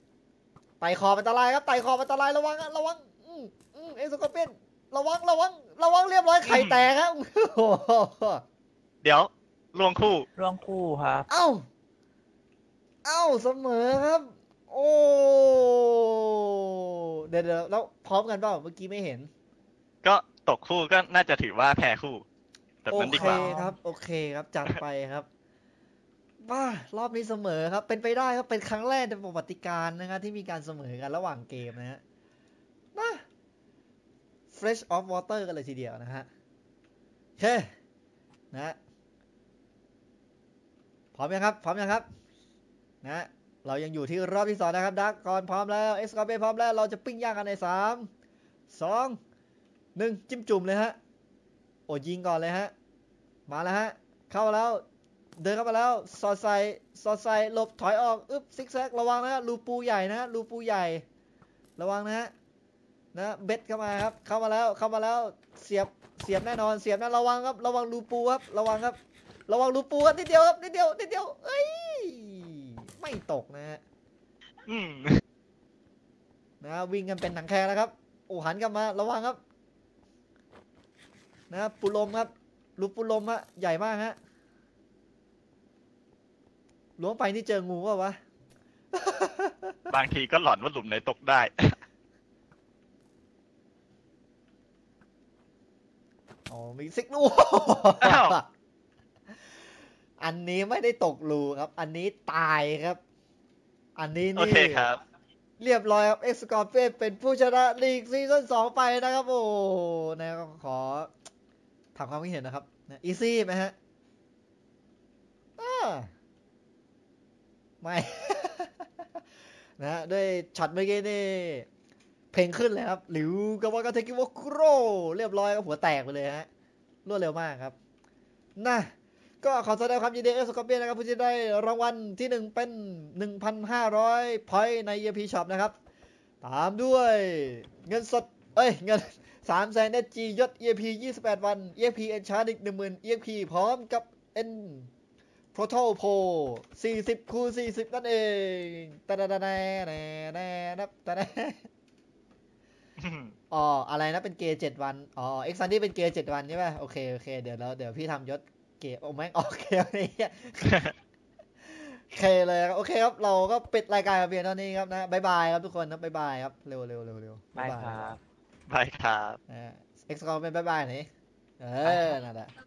ไต่ขอบอันตรายครับไต่ขอบอันตรายระวังอะระวังอืมอืมเอ็กซ์กอร์เปียนระวังระวังระวังเรียบร้อยไข่แตกครับโอ้โหเดี๋ยวลวงคู่ร่วงคู่ครับ เอ้าเอ้าเสมอครับ โอ้เดี๋ยวเดี๋ยวแล้วพร้อมกันเปล่าเมื่อกี้ไม่เห็น ก็ตกคู่ก็น่าจะถือว่าแพ้คู่แบบโอนั้นดีเคกว่า ครับ โอเคครับจัดไปครับ ว้ารอบนี้เสมอครับ เป็นไปได้ครับ เป็นครั้งแรกในประวัติการนะครับที่มีการเสมอกันระหว่างเกมนะฮะมา fresh off water กันเลยทีเดียวนะฮะโอเคนะฮะพร้อมยังครับ พร้อมยังครับนะฮะเรายังอยู่ที่รอบที่สองนะครับดักก่อนพร้อมแล้วเอ็กซ์กอเพร้อมแล้ว เราจะปิ้งย่างกันในสามสองหนึ่งจิ้มจุ่มเลยฮะ โอ้ยิงก่อนเลยฮะ มาแล้วฮะ เข้าแล้ว เดินเข้ามาแล้วสอดใส่สอดใส่หลบถอยออกอึ๊บซิกแซกระวังนะฮะรูปูใหญ่นะฮะรูปูใหญ่ ระวังนะฮะนะเบ็ดเข้ามาครับ เข้ามาแล้วเข้ามาแล้วเสียบเสียบแน่นอนเสียบนะระวังครับ ระวังรูปูครับ ระวังครับ ระวังรูปูครับนิดเดียวครับนิดเดียวนิดเดียวเอ้ยไม่ตกนะฮะอืมนะฮะวิ่งกันเป็นหนังแคแล้วครับโอ้หันกลับมา ระวังครับ นะครับปูลมครับลูกปูลมอะใหญ่มากฮะ ล้วงไปนี่เจองูเปล่าวะ บางทีก็หลอนว่าหลุมไหนตกได้ อ๋อ มีซิกนูอ้าว อันนี้ไม่ได้ตกรูครับ อันนี้ตายครับ อันนี้โอนี่ เคครับ เรียบร้อยครับเอ็กซ์กอร์เปเป็นผู้ชนะลีกซีซั่นสองไปนะครับ โอ้นะครับขอถามความคิดเห็นนะครับอีซี่ไหมฮะอ่า ไม่นะฮะด้วยช็อตเมื่อกี้นี่ เพลงขึ้นเลยครับ หลิวกาวากาเทกิโวโครเรียบร้อยครับหัวแตกไปเลยฮะ รวดเร็วมากครับนะก็ขอแสดงความยินดีเอสกอเปียนะครับผู้ที่ได้รางวัลที่หนึ่งเป็น 1,500 พอยต์ใน E. P. Shop นะครับ ตามด้วยเงินสด เอ้ย เงิน3แสน SG ยศ EMP 28 วัน E. P. Enchant อีก10,000 E. P. พร้อมกับ N Proto Pro 40คูณ40 นั่นเองตะดะดะแน่แน่แน่นับตะแน่อ๋ออะไรนะเป็นเกย์7วันอ๋อเอ็กซันดี้เป็นเกย์7วันใช่ไหมโอเคโอเคเดี๋ยวเราเดี๋ยวพี่ทำยศเกย์โอ้แม่งออกเกย์อะไรเงี้ยโอเคเลยครับโอเคครับเราก็ปิดรายการเพียงเท่านี้ครับนะบายบายครับทุกคนนะบายบายครับเร็วเร็วเร็วเร็วบายครับบายครับเอ็กซ์คอมเป็นบายบายไหนเออนั่นแหละ